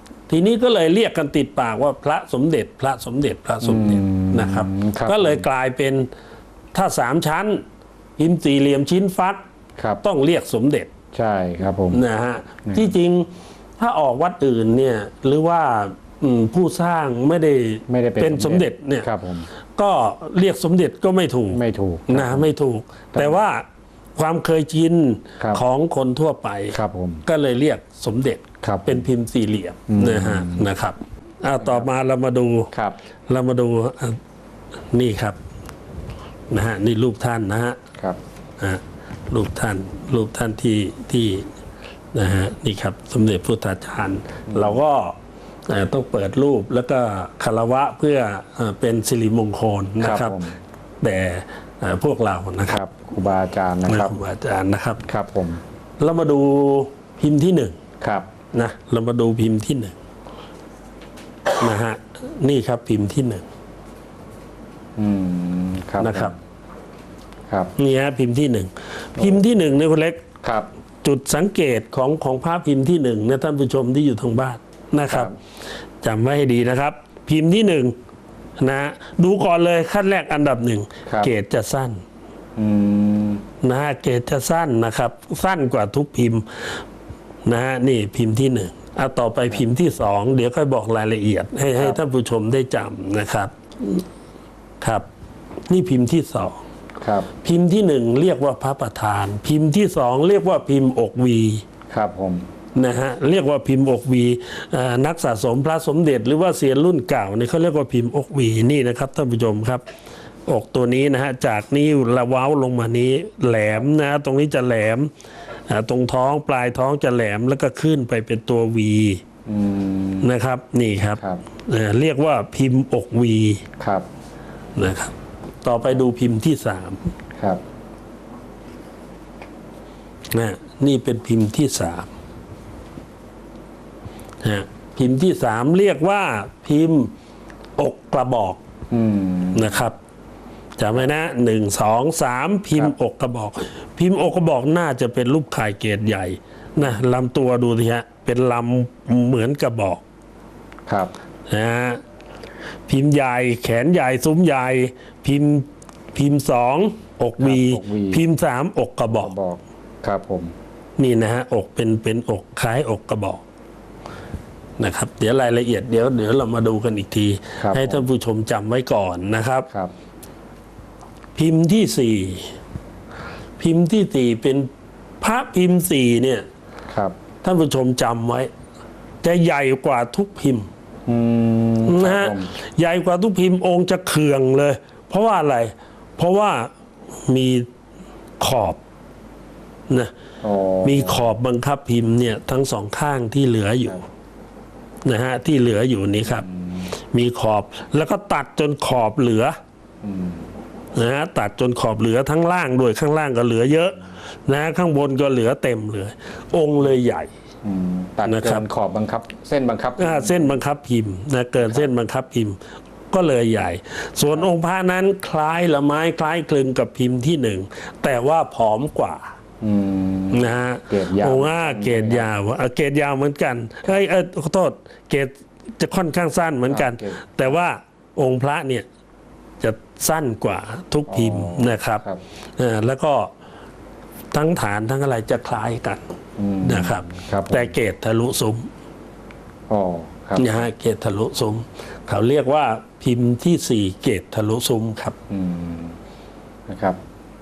ทีนี้ก็เลยเรียกกันติดปากว่าพระสมเด็จพระสมเด็จพระสมเด็จอืม นะครับครับ ก็เลยกลายเป็นถ้าสามชั้นพิมพ์สี่เหลี่ยมชิ้นฟักครับต้องเรียกสมเด็จใช่ครับผมนะฮะที่จริงถ้าออกวัดอื่นเนี่ยหรือว่าอืมผู้สร้างไม่ได้ไม่ได้เป็นเป็นสมเด็จเนี่ยครับผมก็เรียกสมเด็จก็ไม่ถูกไม่ถูกนะไม่ถูก แต่ว่าความเคยชินครับของคนทั่วไปครับผมก็เลยเรียกสมเด็จครับเป็นพิมพ์สี่เหลี่ยมนะฮะนะครับ อ่าต่อมาเรามาดูครับ เรามาดูอะนี่ครับนะฮะนี่รูปท่านนะฮะครับอะรูปท่านรูปท่านที่ที่นะฮะนี่ครับสมเด็จพุทธาจารย์ เราก็เอ่อต้องเปิดรูปแล้วก็คารวะเพื่อเอ่อเป็นสิริมงคลนะคครัรับบผมแต่เอ่อพวกเรานะคครับรับครูบาอาจารย์นะนะคครัรับบอาจารย์นะครับครับผมเรามาดูพิมพ์ที่หนึ่งครับนะเรามาดูพิมพ์ที่หนึ่ง นะฮะนี่ครับพิมพ์ที่หนึ่งอืมครับนะครับ ครับนี่ฮะพิมพ์ที่หนึ่งพิมพ์ที่หนึ่งเนี่ยคุณเล็กครับ จุดสังเกตของของภาพพิมพ์ที่หนึ่งนะท่านผู้ชมที่อยู่ทางบ้านนะครับจำไว้ให้ดีนะครับ พิมพ์ที่หนึ่งนะ ดูก่อนเลยขั้นแรกอันดับหนึ่งครับเกรดจะสั้นอืมนะฮะเกรดจะสั้นนะครับ สั้นกว่าทุกพิมพ์นะฮะนี่พิมพ์ที่หนึ่ง เอาต่อไปพิมพ์ที่สองเดี๋ยวค่อยบอกรายละเอียด ให้ให้ท่านผู้ชมได้จำนะครับ ครับ นี่พิมพ์ที่สองครับ พิมพ์ที่หนึ่งเรียกว่าพระประธาน พิมพ์ที่สองเรียกว่าพิมพ์อกวีครับผมนะฮะเรียกว่าพิมพ์อกวีเอ่อนักสะสมพระสมเด็จ หรือว่าเสียนรุ่นเก่าเนี่ยเขาเรียกว่าพิมพ์อกวีนี่นะครับท่านผู้ชมครับอกตัวนี้นะฮะจากนี้ละเว้าลงมานี้แหลมนะตรงนี้จะแหลมอ่า ตรงท้องปลายท้องจะแหลมแล้วก็ขึ้นไปเป็นตัววีอืมนะครับ นี่ครับครับเอ่อเรียกว่าพิมพ์อกวีครับนะครับ ต่อไปดูพิมพ์ที่สามครับนะนี่เป็นพิมพ์ที่สามนะพิมพ์ที่สามเรียกว่าพิมพ์อกกระบอกอืมนะครับ จำไว้นะหนึ่งสองสามพิมพ์อกกระบอก พิมพ์อกกระบอกน่าจะเป็นรูปข่ายเกตใหญ่นะลำตัวดูสิฮะเป็นลำเหมือนกระบอกครับนะฮะพิมพ์ใหญ่แขนใหญ่ซุ้มใหญ่ พิมพ์พิมพ์สองอกวีอกวีพิมพ์สามอกกระบอกบอกครับผมนี่นะฮะอกเป็นเป็นอกคล้ายอกกระบอกนะครับ เดี๋ยวรายละเอียดเดี๋ยวเดี๋ยวเรามาดูกันอีกทีครับให้ท่านผู้ชมจำไว้ก่อนนะครับครับ พิมพ์ที่สี่พิมพ์ที่สี่เป็นพระพิมพ์สี่เนี่ยครับท่านผู้ชมจำไว้ จะใหญ่กว่าทุกพิมพ์อืมนะครัฮะบผมใหญ่กว่าทุกพิมพ์องค์จะเคืองเลย เพราะว่าอะไร เพราะว่ามีขอบนะอ๋อมีขอบบังคับพิมพ์เนี่ยทั้งสองข้างที่เหลืออยู่นะฮะที่เหลืออยู่นี้ครับ มีขอบแล้วก็ตัดจนขอบเหลืออ นะฮะตัดจนขอบเหลือทั้งล่างด้วยข้างล่างก็เหลือเยอะนะข้างบนก็เหลือเต็มเลย องค์เลยใหญ่อืมตัดนะคเกิรับนขอบบังคับ เส้นบังคับ อ่าเส้นบังคับพิมพ์นะเกินเส้นบังคับพิมพ์ ก็เลยใหญ่ ส่วนองค์พระนั้นคล้ายละไม้คล้ายคลึงกับพิมพ์ที่หนึ่งแต่ว่าผอมกว่า อืม นะฮะเกรดยาวโอ้อ่าเกรดยาวอะเกรดยาวเหมือนกันเอ้ยเอยขอโทษเกรดจะค่อนข้างสั้นเหมือนกันอ่าเกรดแต่ว่าองค์พระเนี่ย จะสั้นกว่าทุกพิมพ์นะครับครับเออแล้วก็ทั้งฐานทั้งอะไรจะคล้ายกันอืมนะครับ ครับผมแต่เกรดทะลุซุ้มอ๋อครับนะฮะเกรดทะลุซุ้ม เขาเรียกว่าพิมพ์ที่สี่เกรดทะลุซุ้มครับ อืมนะครับ